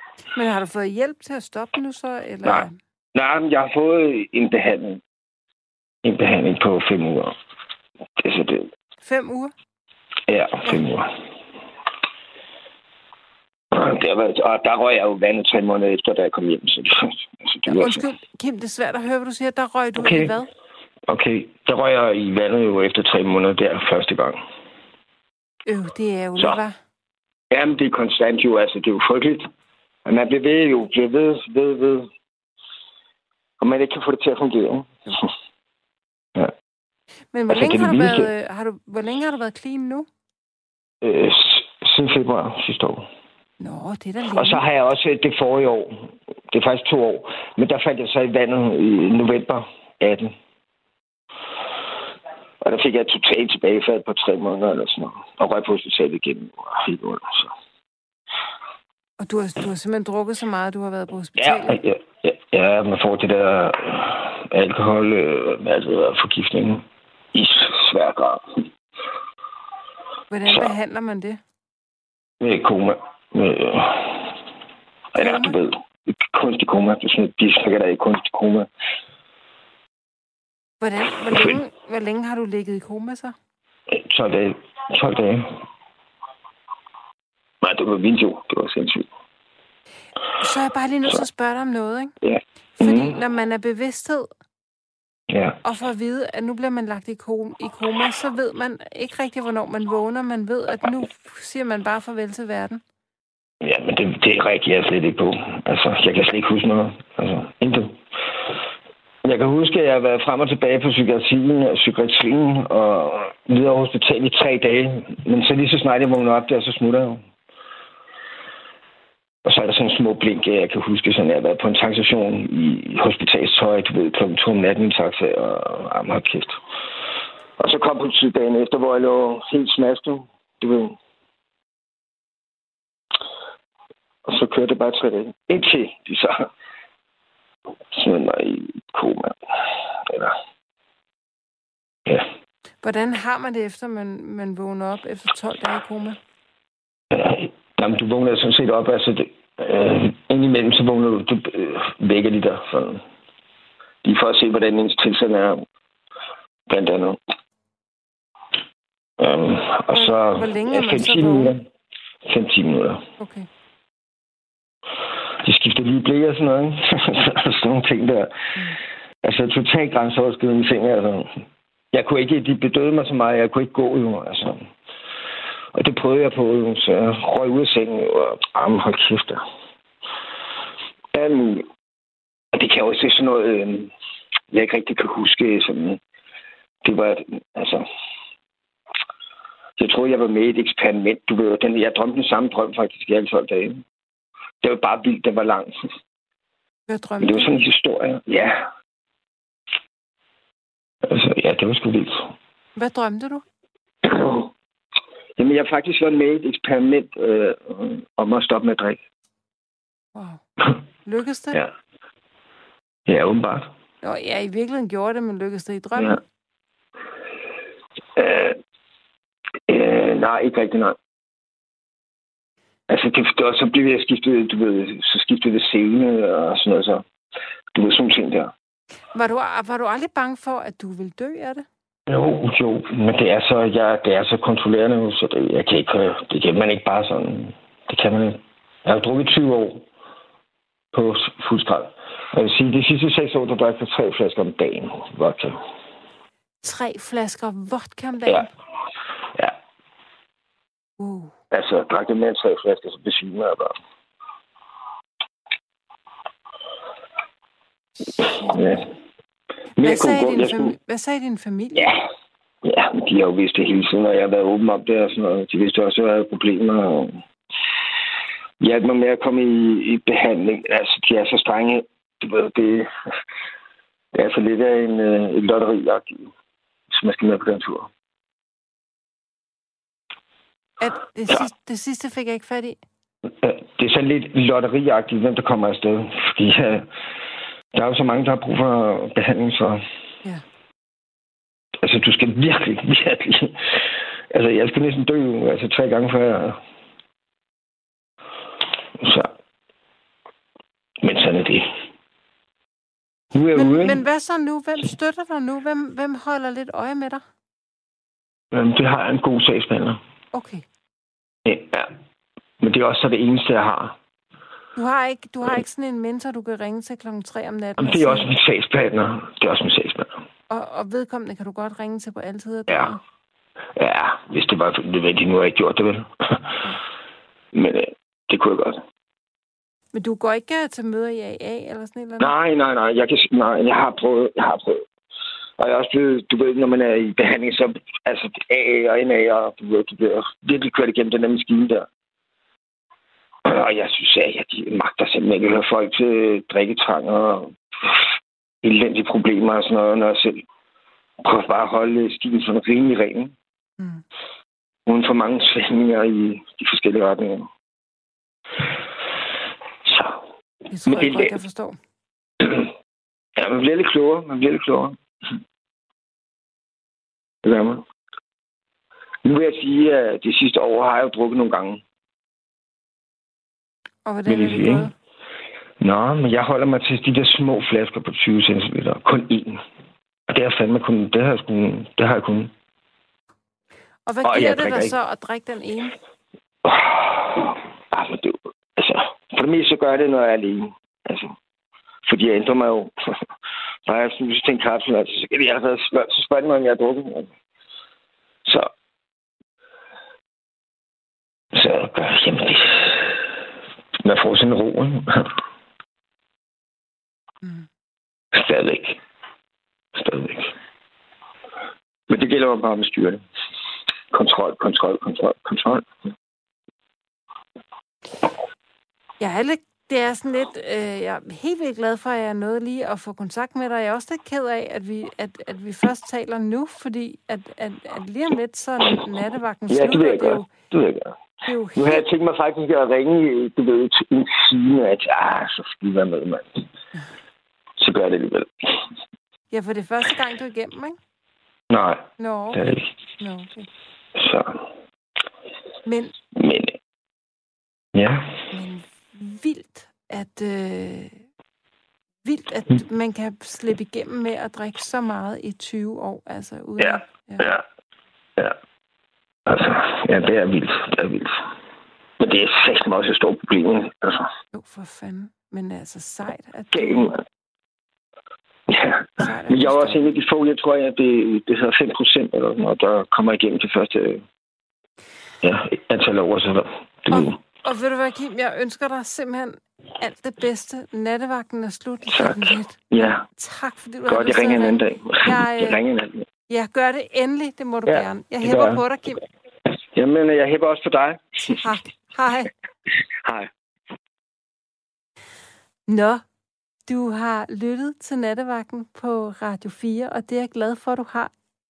Men har du fået hjælp til at stoppe nu så? Eller? Nej. Nej, men jeg har fået en behandling. En behandling på fem uger. Det er så det. Fem uger? Ja, fem uger. Og Der var, og der røg jeg jo vandet tre måneder efter, da jeg kom hjem. Så, så det var, Undskyld, Kim, det er svært at høre, hvad du siger. Der røg du Okay. i hvad? okay, der røg jeg i vandet jo efter tre måneder der første gang. Øh, det er jo Så. hva'? Jamen, det er konstant jo, altså, det er jo frygteligt. Men man bliver ved jo, bliver ved, ved, ved. Og man ikke kan få det til at fungere. Men hvor Altså, længe det er har du det vildeste. været, øh, har du, hvor længe har du været clean nu? Øh, s- siden februar sidste år. Nå, det er da Og så længe. har jeg også øh, det forrige år. Det er faktisk to år. Men der faldt jeg så i vandet i november 18. Og der fik jeg totalt tilbagefald på tre måneder eller sådan noget. Og røg på hospitalet igen. Og helt under, så. Og du har, du har simpelthen drukket så meget, at du har været på Ja, hospitalet. ja, ja, ja, man får det der øh, alkohol, øh, hvad det hedder, forgiftning i svær grad. Hvordan så. behandler man det? Med koma. Med, øh, eller, du ved, kunstig koma. Det er sådan, de snakker der i kunstig koma. Hvordan, hvor, længe, hvor længe har du ligget i koma så? 12 dage. 12 dage. Nej, det var vildt jo. Det var sindssygt. Så er jeg bare lige nødt til at spørge dig om noget, ikke? Ja. Fordi Mhm. når man er bevidsthed Ja, og får at vide, at nu bliver man lagt i ko- i koma, så ved man ikke rigtig, hvornår man vågner. Man ved, at nu siger man bare farvel til verden. ja men det, det reagerer jeg slet ikke på. Altså, jeg kan slet ikke huske noget. Altså, intet. Jeg kan huske, at jeg har været frem og tilbage på psykiatrien, og psykiatrien og videre hospital i tre dage. Men så lige så snart jeg vågner op der, så smutter jeg jo. Og så er der sådan en små blink, jeg kan huske, sådan, at jeg har været på en tankstation i hospitalstøj, du ved, kl. 2 om natten i en taxa, og jamen, hold kæft. Og så kom politiet dagen efter, hvor jeg lå helt smasket, du ved. Og så kørte det bare tre dage. Indtil de så smed mig i koma. Eller... Ja. Hvordan har man det, efter man, man vågner op efter 12 dage i koma? Øh, Jamen, du vågner sådan set op, altså... Det, øh, indimellem, så vågner du, du øh, vækker de dig sådan. Lige for at se, hvordan ens tilstand er, blandt andet. Øhm, og Hvor- så... hvor længe er man så 5-10 vågen? minutter. 5-10 minutter. Okay. de skifter lige blæ og sådan noget, ikke? sådan nogle ting der. Altså, totalt grænseoverskridende ting, altså. Jeg kunne ikke, de bedøvede mig så meget, jeg kunne ikke gå jo, altså. Og det prøvede jeg på, jo, så jeg røg ud af sengen, jo, og armen hold kæft, der. Alt muligt. Og det kan jeg også se sådan noget, øh, jeg ikke rigtig kan huske, sådan, det var, altså, Jeg troede, jeg var med i et eksperiment. Du ved, jo, den, jeg drømte den samme drøm faktisk i alle 12 dage. Det var bare vildt, det var langt. Hvad Men det drømte var du? sådan en historie. Ja. Altså, ja, det var sgu vildt. Hvad drømte du? Jamen, jeg har faktisk været med i et eksperiment øh, om at stoppe med at drikke. Wow. Lykkedes det? Ja. Ja, åbenbart. Nå, ja, i virkeligheden gjorde det, men lykkedes det i Ja. drømmen? Øh, øh, nej, ikke rigtig nej. Altså, det, det, og så blev jeg skiftet, du ved, så skiftede det scene og sådan noget, så du ved, sådan nogle ting der. Var du, var du aldrig bange for, at du ville dø af det? Jo, jo, men det er så, jeg, det er så kontrollerende nu, så det, jeg kan ikke, øh, det kan man ikke bare sådan, det kan man ikke. Jeg har jo drukket 20 år på s- fuld skrald. Og Jeg vil sige, de sidste 6 år, der drak jeg tre flasker om dagen vodka. Tre flasker vodka om Ja. dagen? ja. Uh. Altså, jeg drak jeg mere end tre flasker, så besvimer jeg bare. Ja. Men Hvad, jeg kunne sagde godt, din jeg skulle... fami- Hvad sagde din familie? Ja. Ja, men de har jo vidst det hele tiden, og jeg har været åben om det og sådan noget. De vidste også, at jeg havde problemer. Og... Hjalp mig med at komme i, i behandling. Altså, de er så strenge. Du ved, det, det er for lidt af en, øh, en lotteri, hvis man skal med på den tur. At det, sidste, det sidste fik jeg ikke fat i. Ja, Det er sådan lidt lotteriagtigt, hvem der kommer afsted. Fordi øh, der er jo så mange, der har brug for behandling, så... Ja. Altså, du skal virkelig, virkelig... Altså, jeg skal næsten dø altså, tre gange før jeg... Så... Men sådan er det. Nu er jeg ude, Men, ikke? men hvad så nu? Hvem støtter dig nu? Hvem, hvem holder lidt øje med dig? Jamen, det har jeg en god sagsbehandler. Okay. Ja, ja. Men det er også så det eneste, jeg har. Du har ikke, du har ikke sådan en mentor, du kan ringe til klokken 3 om natten. Jamen, og det er sige- også min sagsbehandler. Det er også min sagsbehandler. Og, og vedkommende kan du godt ringe til på alle tider. Ja. Ja, hvis det var nødvendigt. Nu har jeg ikke gjort det, vel? Men øh, det kunne jeg godt. Men du går ikke øh, til møder i AA eller sådan et eller andet? Nej, nej, nej. Jeg, kan, s- nej, jeg har prøvet. Jeg har prøvet. Og jeg er også blevet, du ved, når man er i behandling, så altså AA og NA, og du ved, du bliver virkelig kørt igennem den der maskine der. Og jeg synes, at jeg de magter simpelthen ikke at høre folk til drikketrang og elendige problemer og sådan noget, når jeg selv prøver bare at holde øh, stilen sådan rimelig ren. ikke? Mm. uden for mange svingninger i de forskellige retninger. Så Jeg tror Men det jeg er godt, lavt. jeg forstår. ja, man bliver lidt klogere. Man bliver lidt klogere. Det gør man. Nu vil jeg sige, at de sidste år har jeg jo drukket nogle gange. Og hvordan Men er det det er gået? Nå, men jeg holder mig til de der små flasker på 20 cm. Kun én. Og det har jeg fandme kun... Det har jeg, sgu, det har jeg kun... Og hvad Åh, jeg giver det drikker dig ikke. så at drikke den ene? Åh, Bare for det. Altså, for det meste så gør jeg det, når jeg er alene. Altså, fordi jeg ændrer mig jo. når jeg sådan, hvis jeg tænker kapsel, altså, så kan de allerede spørge, så spørger de mig, om jeg har drukket. Altså. Så. Så gør jeg, jamen det. Man får sådan en ro, ikke? Mm. Stadigvæk. Stadigvæk. Men det gælder jo bare med styrke. Kontrol, kontrol, kontrol, kontrol. Jeg er lidt, det er sådan lidt, øh, jeg er helt vildt glad for, at jeg nåede lige at få kontakt med dig. Jeg er også lidt ked af, at vi, at, at vi først taler nu, fordi at, at, at lige om lidt, så er nattevagten Ja, det slutter. ved jeg det er jo, godt. Det ved jeg godt. det er jo Nu har jeg helt, tænkt mig faktisk at ringe, du ved, til en time, at ah, så skal I være med, mand. Så gør jeg det alligevel. ja, for det er første gang, du er igennem, ikke? Nej, Nå, det er okay. det ikke. Nå, okay. Så, Men, men, ja. men vildt, at, øh, vildt, Mm. at man kan slippe igennem med at drikke så meget i 20 år. Altså, uden, Ja. ja. Ja. Ja. Altså, ja, det er vildt. Det er vildt. Men det er faktisk også et stort problem, ikke? altså. Jo, for fanden. Men altså sejt, at Galen, mand. Ja. sejt, at Men du jeg er også står- en af de få, jeg tror, at det, det hedder 5 procent, eller sådan noget, der kommer igennem det første øh, ja, antal år, så du Og- ved. Og ved du hvad, Kim, jeg ønsker dig simpelthen alt det bedste. Nattevagten er slut lige Tak. om lidt. Ja, Tak, fordi du godt, jeg ringer en anden dag. Jeg, øh, Jeg ringer en anden dag. Ja, gør det endelig. Det må du Ja, gerne. Jeg det gør hæpper jeg. på dig, Kim. Ja, Jamen, øh, jeg hæpper også på dig. Ha, hej. Hej. Nå, du har lyttet til nattevagten på Radio 4, og det er jeg glad for, at du har.